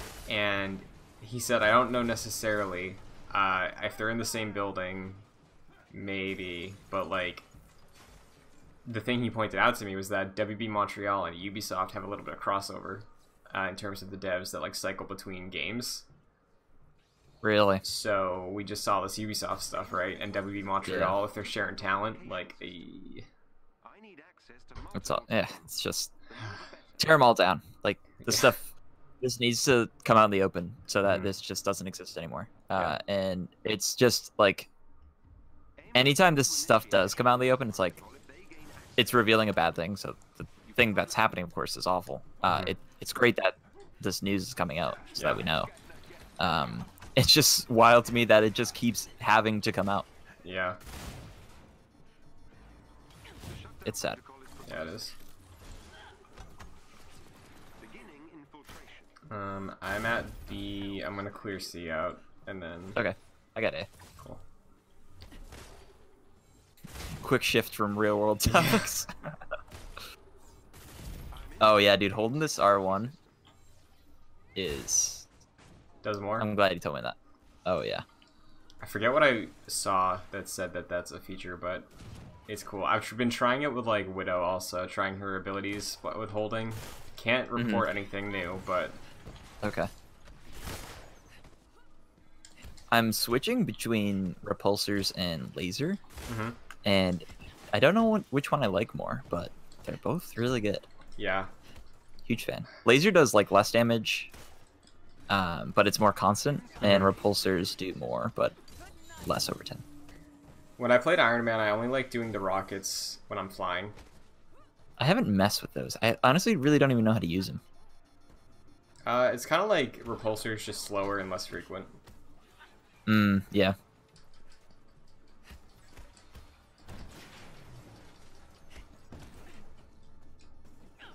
And he said, "I don't know necessarily. Uh, if they're in the same building, maybe. But like, the thing he pointed out to me was that WB Montreal and Ubisoft have a little bit of crossover uh, in terms of the devs that like cycle between games. Really. So we just saw this Ubisoft stuff, right? And WB Montreal, if they're sharing talent, like, I need access to It's all. Yeah. It's just tear them all down. Like the stuff. This needs to come out in the open so that Mhm. this just doesn't exist anymore. Uh, and it's just like anytime this stuff does come out in the open, it's like it's revealing a bad thing. So the thing that's happening, of course, is awful. Uh, Mhm. it, it's great that this news is coming out so Yeah. that we know. Um, it's just wild to me that it just keeps having to come out. yeah, It's sad. yeah, it is. Um, I'm at B. I'm gonna clear C out, and then Okay, I got A. cool. Quick shift from real world topics. oh yeah, dude, holding this R1 is. Does more. I'm glad you told me that. Oh yeah. I forget what I saw that said that that's a feature, but it's cool. I've been trying it with like Widow also, trying her abilities but with holding. Can't report anything new, but Okay. I'm switching between repulsors and laser, Mhm. and I don't know what, which one I like more, but they're both really good. yeah, Huge fan. Laser does like less damage, um, but it's more constant, and repulsors do more, but less over ten. when I played Iron Man, I only like doing the rockets when I'm flying. I haven't messed with those. I honestly really don't even know how to use them. Uh, it's kind of like repulsors, just slower and less frequent. Mm, yeah.